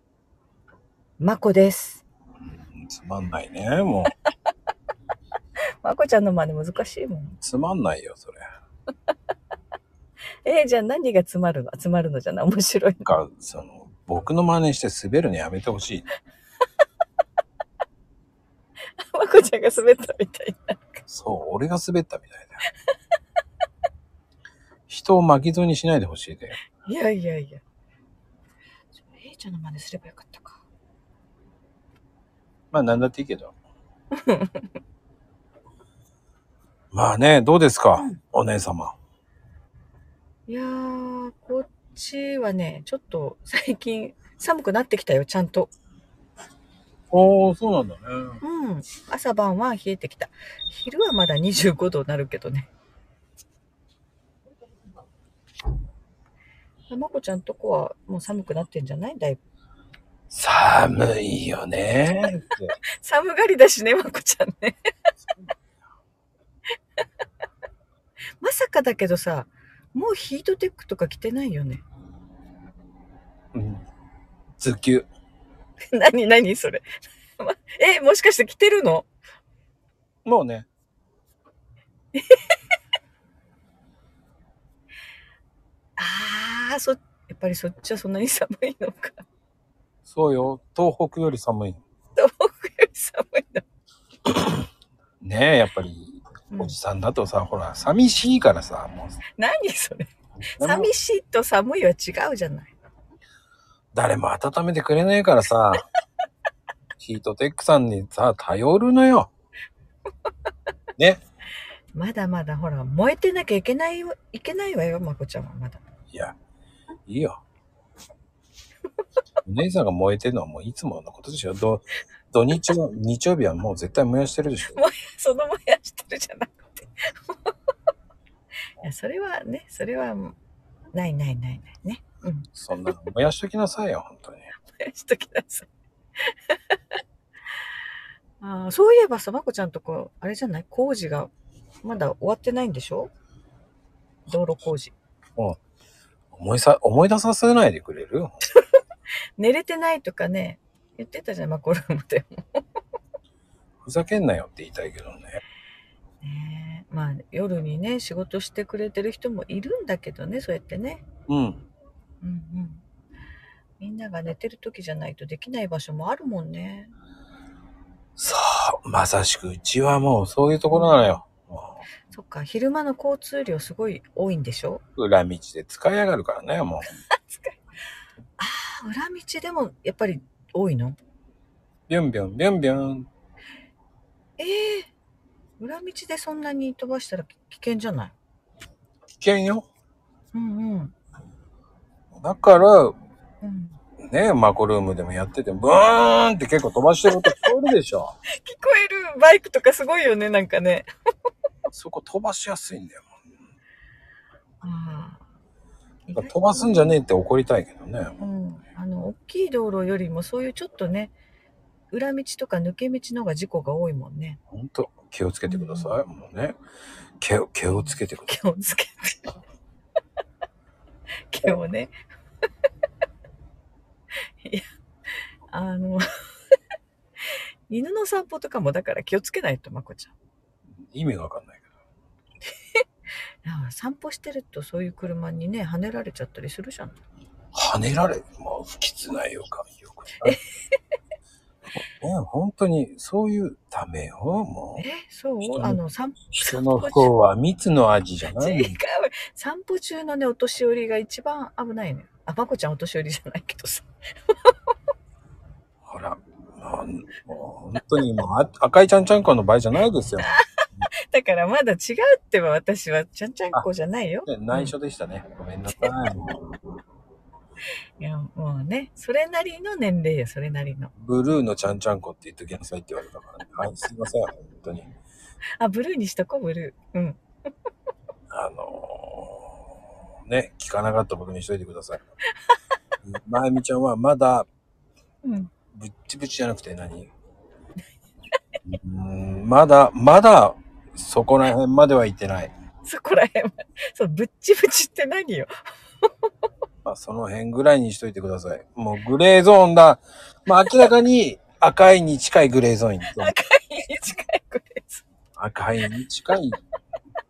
まこです。つまんないね、 もう。まこちゃんの真似難しいもん。つまんないよ、それ。えー、じゃあ何が詰まるの詰まるのじゃない面白いの。 なんか、その、僕の真似して滑るのやめてほしい。まこちゃんが滑ったみたいな。そう、俺が滑ったみたい だよ。人を巻き添えにしないでほしいで。いやいやいや。えいちゃんの真似すればよかったか。まあ、なんだっていいけ ど。まあね、どうですか、お姉様。いやー、こっちはね、ちょっと最近寒くなってきたよ、ちゃんと。おー、そうなんだね。うん。朝晩は冷えてきた。昼はまだ25度になるけどね。まこちゃんとこはもう寒くなってんじゃないだいぶ。寒いよね。 寒がりだしね、まこちゃん ね。まさかだけどさ、もうヒートテックとか着てないよね。 うん。ズッキュ。何何それ。まえ、もしかして着てるのもうね。ああ、そ、やっぱりそっちはそんなに寒いの か。そうよ。東北より寒い。東北より寒いの。ねえ、やっぱりうんおじさんだとさ、ほら、寂しいからさ、もう。何それ。誰も寂しいと寒いは違うじゃない。誰も温めてくれないから さ、ヒートテックさんにさ、頼るのよ。ね。まだまだほら、燃えてなきゃいけないわ、いけないわよ、まこちゃんはまだ。いや、いいよ。お姉さんが燃えてるのはもういつものことでしょ。ど土日は、日曜日はもう絶対燃やしてるでしょ。そのもやしてるじゃなくて。いや、それはね、それは、ないないないないね。うん。そんなの燃やしときなさいよ、本当に。燃やしときなさい。 あーそういえばさ、まこちゃんとこ、あれじゃない工事が、まだ終わってないんでしょ道路工事。思いさ、思い出させないでくれる寝れてないとかね、言ってたじゃん、マコルームでも。ふざけんなよって言いたいけどね。 ねえまあ、夜にね、仕事してくれてる人もいるんだけどね、そうやってね。うん。うんうん。みんなが寝てる時じゃないとできない場所もあるもんね。そう、まさしくうちはもうそういうところなのよ。もそっか、昼間の交通量すごい多いんでしょう裏道で使いやがるからね、もう。ああ、裏道でもやっぱり多いのビュンビュン、ビュンビュン。ええ裏道でそんなに飛ばしたら危険じゃない危険よ。うんうん。だから、うん、ね、マコルームでもやってて、ブーンって結構飛ばしてる音聞こえるでしょ。聞こえるバイクとかすごいよね、なんかね。そこ飛ばしやすいんだよ。ああ飛ばすんじゃねえって怒りたいけどね。うん、あの大きい道路よりもそういうちょっとね裏道とか抜け道の方が事故が多いもんねほんと、気をつけてください。もうね。気を、気をつけてください。気をつけて気をねいやあの犬の散歩とかもだから気をつけないとまこちゃん意味がわかんないけど。あ散歩してるとそういう車にね跳ねられちゃったりするじゃん跳ねられる。まあ、不吉な予感、よく ない。ね、本当に、そういうためよ、もうえ。そ人うのあの散人の不幸は蜜の味じゃ歩な違うい。散歩中のねお年寄りが一番危ないのよあまこちゃんお年寄りじゃないけどさほら、なんもう本当にもうあ赤いちゃんちゃんこの場合じゃないですよ。だからまだ違うってば私はちゃんちゃんこじゃないよ。ね内緒でしたね。ごめんなさい。もういやもうね、それなりの年齢よ、それなりの。ブルーのちゃんちゃんこって言っときなさいって言われたからね。はい、すいません、本当に。あ、ブルーにしとこう、ブルー。うん。あのーね、聞かなかったことにしといてください。まゆみちゃんはまだうん。ぶっちぶちじゃなくて何うーんまだ、まだ、そこら辺までは行ってない。そこら辺は。そう、ぶっちぶちって何よ。まあ、その辺ぐらいにしといてください。もうグレーゾーンだ。まあ、明らかに赤いに近いグレーゾーン。赤いに近いグレーゾ赤いに近い。